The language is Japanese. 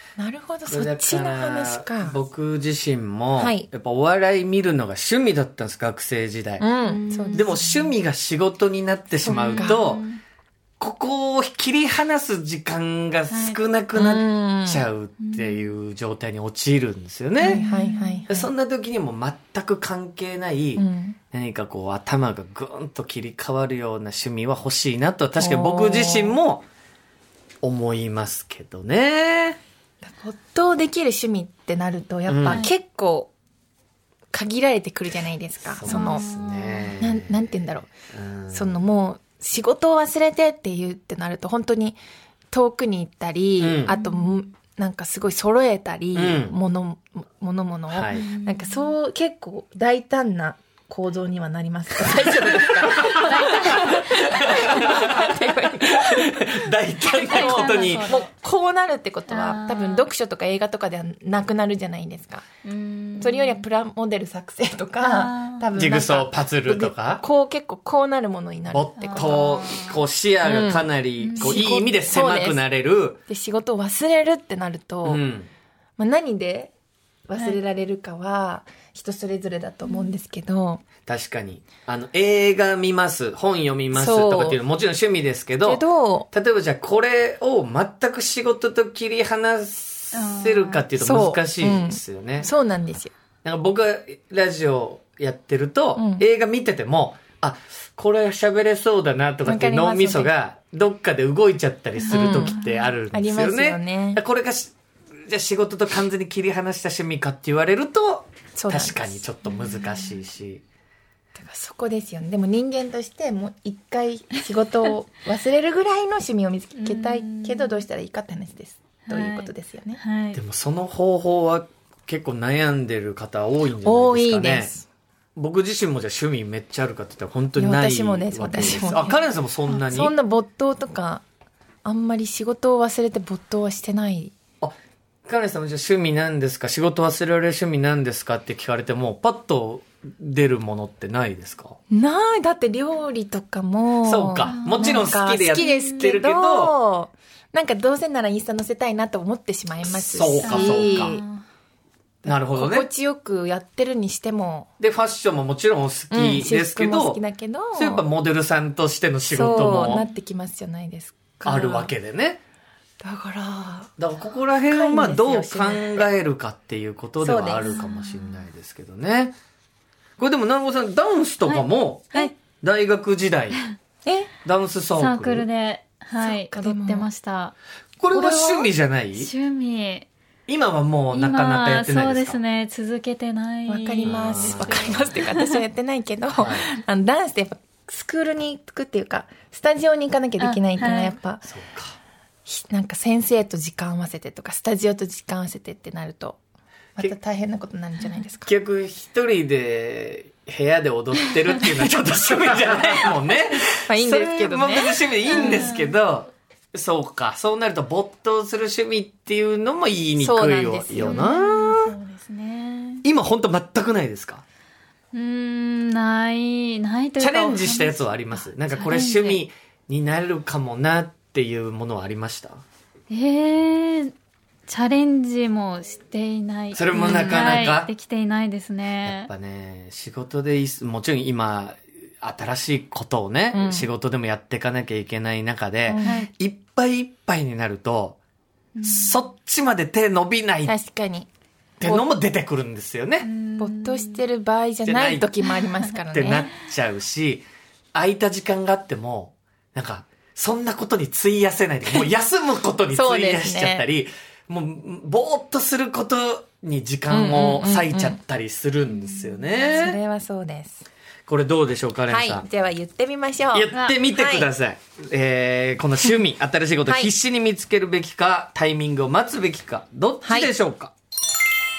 なるほどそっちのだ話らか僕自身も、はいやっぱお笑い見るのが趣味だったんです、学生時代。Mm. うんそうでも趣味が仕事になってしまうと、ここを切り離す時間が少なくなっなちゃううっていう状態に陥るんですよんはいね。はいはいはいそんな時にも全く関係ない、うん何かこう頭がぐーんと切り替わるような趣味は欲しいなと、確かに僕自身も思いますけどね。没頭できる趣味ってなるとやっうぱん結構限られてくるじゃないですか、そそうのですね。なんなんて言うんだろううんそのもう仕事を忘れてっていうってなると本当に遠くに行ったり、うんあとむなんかすごい揃えたり、うんものものものを、はい。なんかそう結構大胆な構造にはな りますか大丈夫ですかなんて言えばいい大胆なことに。もうこうなるってことはあー多分読書とか映画とかではなくなるじゃないですかそれよりはプラモデル作成とあか多ー分なんかジグソーパズルとかこう結構こうなるものになるもってっ、ことこう視野がかなり、こう、いい意味で狭くなれる。で仕事を忘れるってなると、うん。まあ、何で忘れられるかは人それぞれだと思うんですけど、確かに。あの、映画見ます、本読みますとかっていうのももちろん趣味ですけど、けど例えばじゃあこれを全く仕事と切り離せるかっていうそとう難しいですよね。そうなんですよ。なんか僕がラジオやってると、うん映画見てても、あ、これ喋れそうだなとかっていうわか脳りみますそがどっかで動いちゃったりする時ってあるんですよね。うんありますよねこれがしじゃあ仕事と完全に切り離した趣味かって言われると、そうなんです確かにちょっと難しいし。だからそこですよねでも人間としてもう一回仕事を忘れるぐらいの趣味を見つけたいけどうんどうしたらいいかって話ですということですよね、はいでもその方法は結構悩んでる方多いんじゃ多ないですかね。いです僕自身もじゃあ趣味めっちゃあるかって言ったら本当にないいや私もですわけ私もねあ、カレンさんもそんなにそんな没頭とかあんまり仕事を忘れて没頭はしてないカレンさんもじゃあ趣味なんですか仕事忘れられる趣味なんですかって聞かれても、パッと出るものってないですかないだって料理とかもそうか。もちろん好きでやっ好きですてけるけど、どなんかどうせならインスタ載せたいなと思ってしまいますしそうかそうかなるほど心ね。地よくやってるにしても、で、ファッションももちろんお好うんきですけ私服もど、好きだけどそうやっぱモデルさんとしての仕事そうなっもてきますじゃないですかあるわけでね。だからだからここら辺をまあ深いどんうです考よ趣味えるかっていうことではあるかもしれないですけどね。これでも南郷さん、ダンスとかもはい大学時代、えダンスササーーククルル。で、はい、そっかで踊もってました。これは趣味じゃない趣味。今はもうなかなかやってな今いですかそうですね、続けてない。わかりますあーわかりますっていうか 私はやってないけど、はいあのダンスってやっぱスクールに行くっていうかスタジオに行かなきゃできないっていうのはあはいやっぱ、そうか。ひなんか先生と時間合わせてとかスタジオと時間合わせてってなるとまた大変なことになるんじゃないですか結局一人で部屋で踊ってるっていうのはちょっと趣味じゃないも んね。まあいいんですけどそねれも別に趣味でいいんですけど、そうか。そうなると没頭する趣味っていうのも言いにくそうないんでよすよようなんそうですね。今本当全くないですかうーん、ない、ないというチか。ャレンジしたやつはありますなんかこれチ趣ャレンジ味になるかもなっていうものはありましたえー、チャレンジもしていない。それもなかなかはいできていないですやっね。ぱね、仕事でいす、もちろん今、新しいことをね、うん仕事でもやっていかなきゃいけない中で、はい。いっぱいいっぱいになると、うんそっちまで手伸びないっ確かにてのも出てくるんですよね。没頭してる。る場合じゃない時もありますからってなっねちゃうし、空いた時間があっても、なんか、そんなことに費やせないで、もう休むことにそう費ですやしねちゃったり、もう、ぼーっとすることに時間を割いちゃったりするんですよそね。れはそうですこれどうでしょうか、カレンはさん。いでは言ってみましょう言ってみてください、えーこの趣 味新しいことをはい必死に見つけるべきかタイミングを待つべきかどっちでしょうか、